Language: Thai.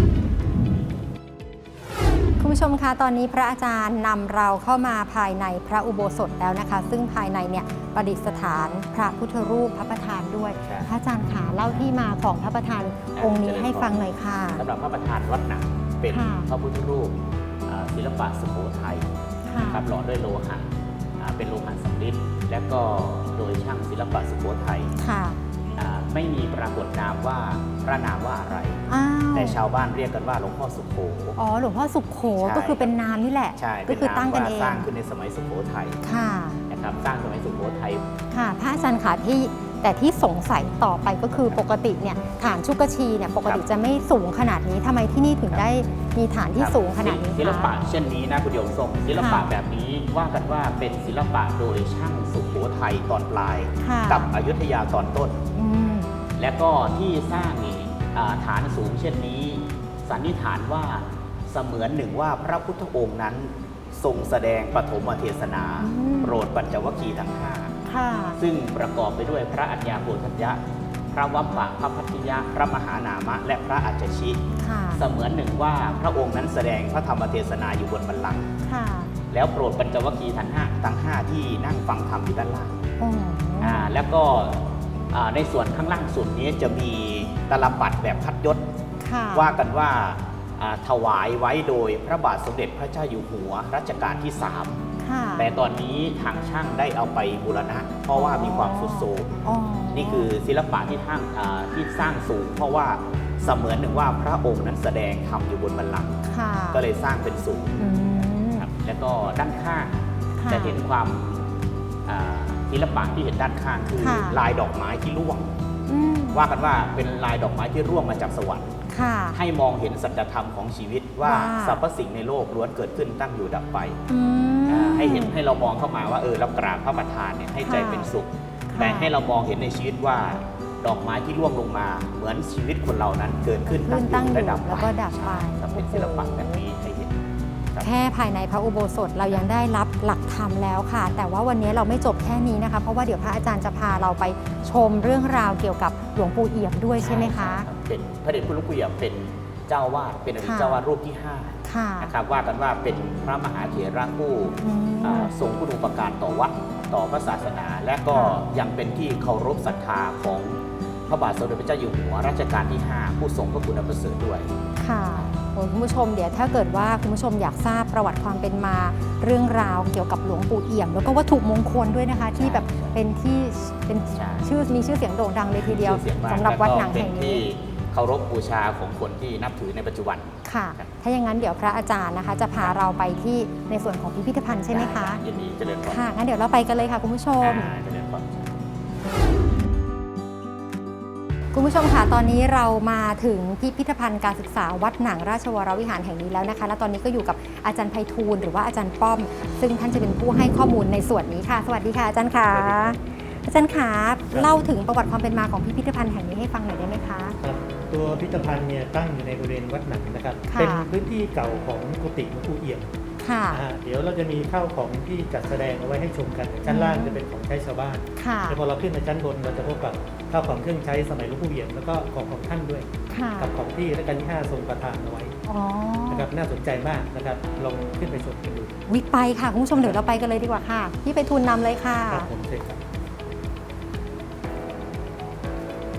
คุณผู้ชมคะตอนนี้พระอาจารย์นำเราเข้ามาภายในพระอุโบสถแล้วนะคะ ซึ่งภายในเนี่ยประดิษฐานพระพุทธรูปพระประธานด้วย ใช่ พระอาจารย์ขาเล่าที่มาของพระประธานองค์นี้ให้ฟังหน่อยค่ะ สำหรับพระประธานวัดหนักเป็นค่ะ พระพุทธรูปอ่าศิลปะสุโขทัยค่ะครับหล่อด้วยโลหะอ่าเป็นโลหะสำริดและก็โดยช่างศิลปะสุโขทัยค่ะอ่า ไม่มีปรากฏนามว่าพระนามว่าอะไร อ้าว แต่ชาวบ้านเรียกกันว่าหลวงพ่อสุโข อ๋อ หลวงพ่อสุขโขใช่ ก็คือเป็นนามนี่แหละ ใช่ก็คือตั้งกันป็เองว่าสร้างขึ้นในสมัยสุโขทัยค่ะ นะครับสร้างสมัยสุโขทัย ค่ะ พระอาจารย์ขาที่แต่ที่สงสัยต่อไปก็คือปกติเนี่ยฐานชุกชีเนี่ยปกติจะไม่สูงขนาดนี้ทำไมที่นี่ถึงได้มีฐานที่สูงขนาดนี้ศิลปะคะ เช่นนี้นะคุณโยมทรงศิลปะค่ะ แบบนี้ว่ากันว่าเป็นศิลปะโดยช่างสุโขทัยตอนปลาย ค่ะ กับอยุธยาตอนต้นอืม และก็ที่สร้างนี่อ่าฐานสูงเช่นนี้ สันนิษฐานว่าเสมือนหนึ่งว่าพระพุทธองค์นั้นทรงแสดงปฐมเทศนา โปรดปัญจวัคคีย์ทั้งห้าค่ะซึ่งประกอบไปด้วยพระอัญญาโพธัญญะ พระวัปปะพระพัทธิยะ พระมหานามะ และพระอัจฉชิค่ะเสมือนหนึ่งว่าพระองค์นั้นแสดงพระธรรมเทศนาอยู่บนบัลลังก์ค่ะแล้วโปรดปัญจวัคคีย์ทั้งห้าทั้งห้าที่นั่งฟังธรรมอยู่ด้านล่างโอ้อ่าแล้วก็อ่า ในส่วนข้างล่างสุดนี้จะมีตลปัดแบบพัดยศค่ะว่ากันว่าอ่าถวายไว้โดยพระบาทสมเด็จพระเจ้าอยู่หัวรัชกาลที่3ค่ะแต่ตอนนี้ทางช่างได้เอาไปบูรณะ เพราะว่ามีความสุดโทรมอ๋อนี่คือศิลปะที่ทางอ่าที่สร้างสูง เพราะว่าเสมือนหนึ่งว่าพระองค์นั้นแสดงธรรมอยู่บนบัลลังก์ค่ะก็เลยสร้างเป็นสูงอืมครับแล้วก็ด้านข้างค่ะจะเห็นความอ่า ศิลปะที่เห็นด้านข้างคือค่ะ ลายดอกไม้ที่ร่วง อืมว่ากันว่าเป็นลายดอกไม้ที่ร่วงมาจากสวรรค์ ค่ะ ให้มองเห็นสัจธรรมของชีวิตว่าว่า สรรพสิ่งในโลกล้วนเกิดขึ้นตั้งอยู่ดับไปอืม อ่าให้เห็นให้เรามองเข้ามาว่าเออเรากราบพระประธานเนี่ยให้ใจค่ะเป็นสุข ค่ะแต่ให้เรามองเห็นในชีวิตว่าดอกไม้ที่ร่วงลงมา เหมือนชีวิตคนเรานั้นเกิดขึ้นขึ้นตั้งอยู่และดับไปแล้วก็ดับไปใช่ครับเป็นศิลปะแบบนี้ให้เห็น ครับแค่ภายในพระอุโบสถเรายังได้รับหลักธรรมแล้วค่ะ แต่ว่าวันนี้เราไม่จบแค่นี้นะคะ เพราะว่าเดี๋ยวพระอาจารย์จะพาเราไปชมเรื่องราวเกี่ยวกับหลวงปู่เอี่ยมด้วยใช่ไหมคะรับเป็นพระเดชคุณหลวงปู่เอี่ยมเป็นเจ้าวาดเป็นอดีตค่ะเจ้าวาดรูปที่ห้าค่ะนะครับว่ากันว่าเป็นพระมหาเถระผู้อืมอ่าทรงคุณูปการต่อวัดต่อพระศาสนา และก็ค่ะยังเป็นที่เคารพศรัทธาของพระบาทสมเด็จพระเจ้าอยู่หัวรัชกาลที่ 5 ผู้ทรงพระคุณอันประเสริฐด้วยค่ะโอ้ย คุณผู้ชมเดี๋ยวถ้าเกิดว่าคุณผู้ชมอยากทราบประวัติความเป็นมาเรื่องราวเกี่ยวกับหลวงปู่เอี่ยม แล้วก็วัตถุมงคลด้วยนะคะ ที่แบบเป็นที่เป็นใช่ ชื่อมีชื่อเสียงโด่งดังเลยทีเดียวชื่อเสียงมากสำหรับวัดหนังและก็เป็แห่งที่นี้เคารพบูชาของคนที่นับถือในปัจจุบัน ค่ะครับถ้าอย่างนั้นเดี๋ยวพระอาจารย์นะคะ จะพาเราไปที่ในส่วนของพิพิธภัณฑ์ใช่ไหมคะ ยินดีเจริญพรค่ะ งั้นเดี๋ยวเราไปกันเลยค่ะคุณผู้ชม อ่า คุณผู้ชมค่ะตอนนี้เรามาถึงพิพิธภัณฑ์การศึกษาวัดหนังราชวรวิหารแห่งนี้แล้วนะคะ และตอนนี้ก็อยู่กับอาจารย์ไพฑูรย์หรือว่าอาจารย์ป้อม ซึ่งท่านจะเป็นผู้ให้ข้อมูลในส่วนนี้ค่ะ สวัสดีค่ะอาจารย์ค่ะอาจารย์ขาเล่าถึงประวัติความเป็นมาของพิพิธภัณฑ์แห่งนี้ให้ฟังหน่อยได้ไหมคะครับตัวพิพิธภัณฑ์เนี่ยตั้งอยู่ในบริเวณวัดหนังนะครับค่ะเป็นพื้นที่เก่าของกุฏิหลวงปู่เอี่ยม ค่ะนะฮะเดี๋ยวเราจะมีข้าวของที่จัดแสดงเอาไว้ให้ชมกัน ชั้นล่างจะเป็นของใช้ชาวบ้านค่ะแล้วพอเราขึ้นไปชั้นบนเราจะพบกับข้าวของเครื่องใช้สมัยหลวงปู่เอี่ยมแล้วก็ของของท่านด้วย ค่ะ กับของที่รัชกาลที่5ทรงประทานเอาไว้อ๋อนะครับน่าสนใจมากนะครับลองขึ้นไปชมกันดูวิไปค่ะ คุณผู้ชมเดี๋ยวเราไปกันเลยดีกว่าค่ะ พี่ไปทูลนำเลยค่ะ ครับผมเชิญครับ